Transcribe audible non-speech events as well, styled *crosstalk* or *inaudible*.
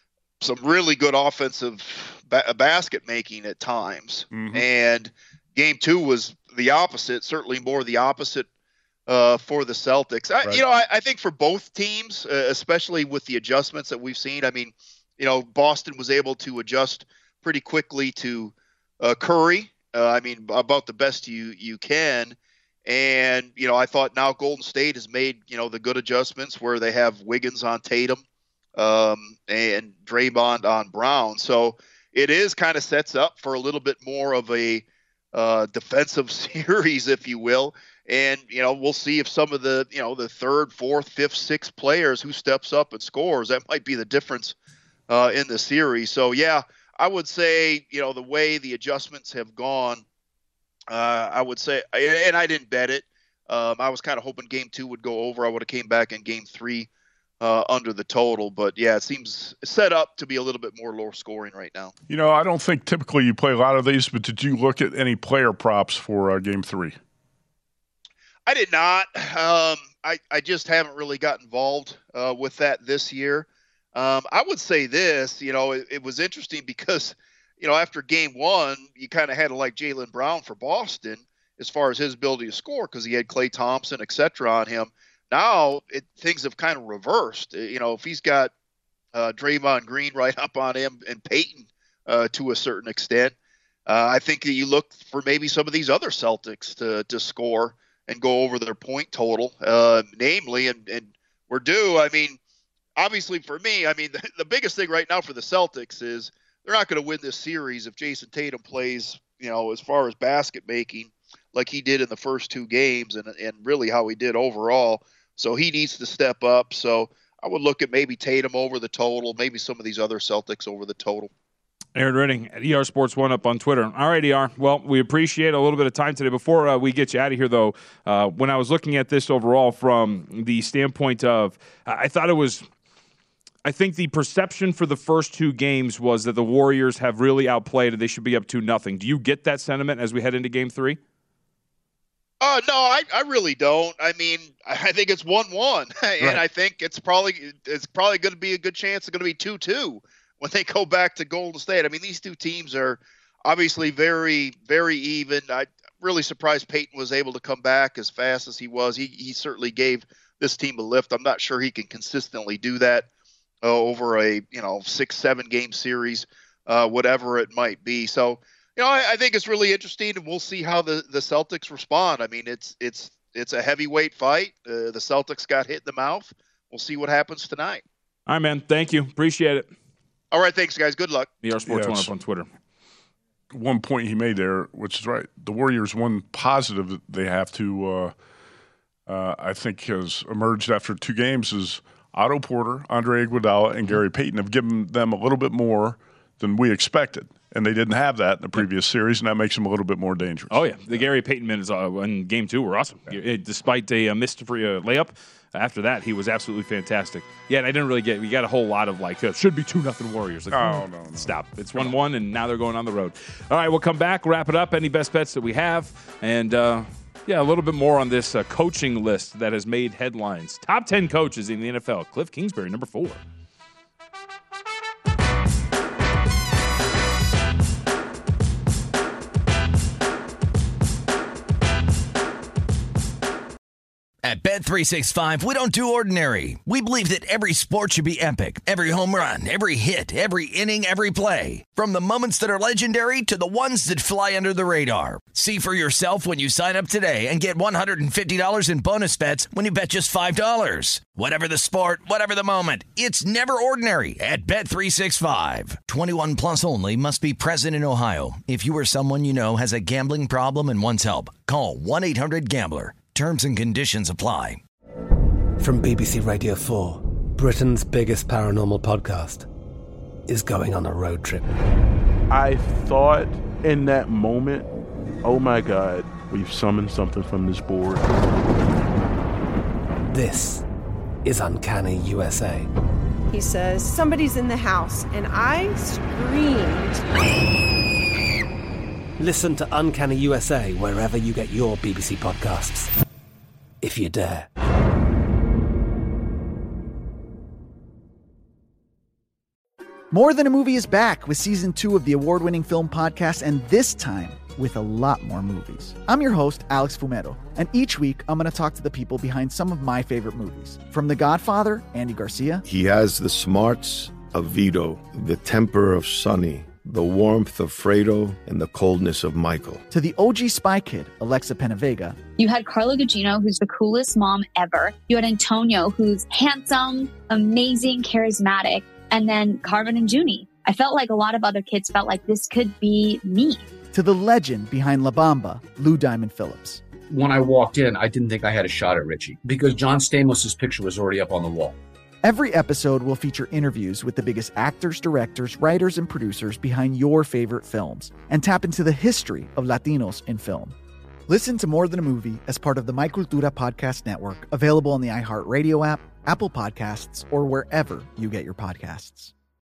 some really good offensive ba- basket making at times, mm-hmm. and game two was the opposite. Certainly more the opposite uh, for the Celtics. I, right. You know, I, I, think for both teams, uh, especially with the adjustments that we've seen. I mean, you know, Boston was able to adjust pretty quickly to uh, Curry. Uh, I mean, about the best you you can. And you know, I thought now Golden State has made you know the good adjustments where they have Wiggins on Tatum um, and Draymond on Brown. So it is kind of sets up for a little bit more of a uh, defensive *laughs* series, if you will. And you know, we'll see if some of the you know the third, fourth, fifth, sixth players who steps up and scores that might be the difference uh, in the series. So yeah, I would say, you know, the way the adjustments have gone, uh, I would say, and I didn't bet it. Um, I was kind of hoping game two would go over. I would have came back in game three uh, under the total, but yeah, it seems set up to be a little bit more low scoring right now. You know, I don't think typically you play a lot of these, but did you look at any player props for uh, game three? I did not. Um, I I just haven't really got involved uh, with that this year. Um, I would say this, you know, it, it, was interesting because, you know, after game one, you kind of had to like Jaylen Brown for Boston as far as his ability to score because he had Klay Thompson, et cetera, on him. Now it, things have kind of reversed. You know, if he's got uh, Draymond Green *laughs* right up on him and Payton uh, to a certain extent, Uh, I think that you look for maybe some of these other Celtics to to score and go over their point total, uh, namely, and, and we're due. I mean, obviously for me, I mean, *laughs* the, the biggest thing right now for the Celtics is they're not going to win this series if Jayson Tatum plays, you know, as far as basket making like he did in the first two games and, and really how he did overall. So he needs to step up. So I would look at maybe Tatum over the total, maybe some of these other Celtics over the total. Erin Rynning at ER Sports One up on Twitter. All right, ER. Well, we appreciate a little bit of time today. Before uh, we get you out of here, though, uh, when I was looking at this overall from the standpoint of, I thought it was. I think the perception for the first two games was that the Warriors have really outplayed and they should be up to nothing. Do you get that sentiment as we head into Game Three? Uh, no, I, I really don't. I mean, I think it's one one, *laughs* and right. I think it's probably it's probably going to be a good chance. It's going to be two two when they go back to Golden State. I mean, these two teams are obviously very very even. I really surprised Payton was able to come back as fast as he was. He he certainly gave this team a lift. I'm not sure he can consistently do that uh, over a you know six seven game series, uh, whatever it might be. So you know, I, I, think it's really interesting, and we'll see how the, the Celtics respond. I mean, it's it's it's a heavyweight fight. Uh, the Celtics got hit in the mouth. We'll see what happens tonight. All right, man. Thank you. Appreciate it. All right, thanks, guys. Good luck. ER Sports One up on Twitter. One point he made there, which is right. The Warriors, one positive that they have to, uh, uh, I think, has emerged after two games is Otto Porter, Andre Iguodala, and Gary Payton have given them a little bit more than we expected and they didn't have that in the previous series, and that makes them a little bit more dangerous. Oh yeah, the Gary Payton minutes uh, in Game Two were awesome. Yeah. Despite a uh, missed free uh, layup, after that he was absolutely fantastic. Yeah, and I didn't really get. We got a whole lot of like should be two nothing Warriors. Like, oh no, no, stop! It's one one, and now they're going on the road. All right, we'll come back, wrap it up. Any best bets that we have, and. Uh, yeah, a little bit more on this uh, coaching list that has made headlines. Top 10 coaches in the NFL. Cliff Kingsbury, number four. At Bet365, we don't do ordinary. We believe that every sport should be epic. Every home run, every hit, every inning, every play. From the moments that are legendary to the ones that fly under the radar. See for yourself when you sign up today and get $150 in bonus bets when you bet just $5. Whatever the sport, whatever the moment, it's never ordinary at Bet365. 21 plus only must be present in Ohio. If you or someone you know has a gambling problem and wants help, call 1-800-GAMBLER. Terms and conditions apply. From BBC Radio 4, Britain's biggest paranormal podcast is going on a road trip. I thought in that moment, oh my God, we've summoned something from this board. This is Uncanny USA. He says, Somebody's in the house, and I screamed. Listen to Uncanny USA wherever you get your BBC podcasts. If you dare. More Than a Movie is back with season two of the award winning film podcast, and this time with a lot more movies. I'm your host, Alex Fumero, and each week I'm going to talk to the people behind some of my favorite movies. From The Godfather, Andy Garcia. He has the smarts of Vito, the temper of Sonny the warmth of Fredo and the coldness of Michael. To the OG Spy Kid, Alexa Penavega. You had Carla Gugino, who's the coolest mom ever. You had Antonio, who's handsome, amazing, charismatic. And then Carmen and Junie. I felt like a lot of other kids felt like this could be me. To the legend behind La Bamba, Lou Diamond Phillips. When I walked in, I didn't think I had a shot at Richie because John Stamos' picture was already up on the wall. Every episode will feature interviews with the biggest actors, directors, writers, and producers behind your favorite films and tap into the history of Latinos in film. Listen to More Than a Movie as part of the My Cultura Podcast Network, available on the iHeartRadio app, Apple Podcasts, or wherever you get your podcasts.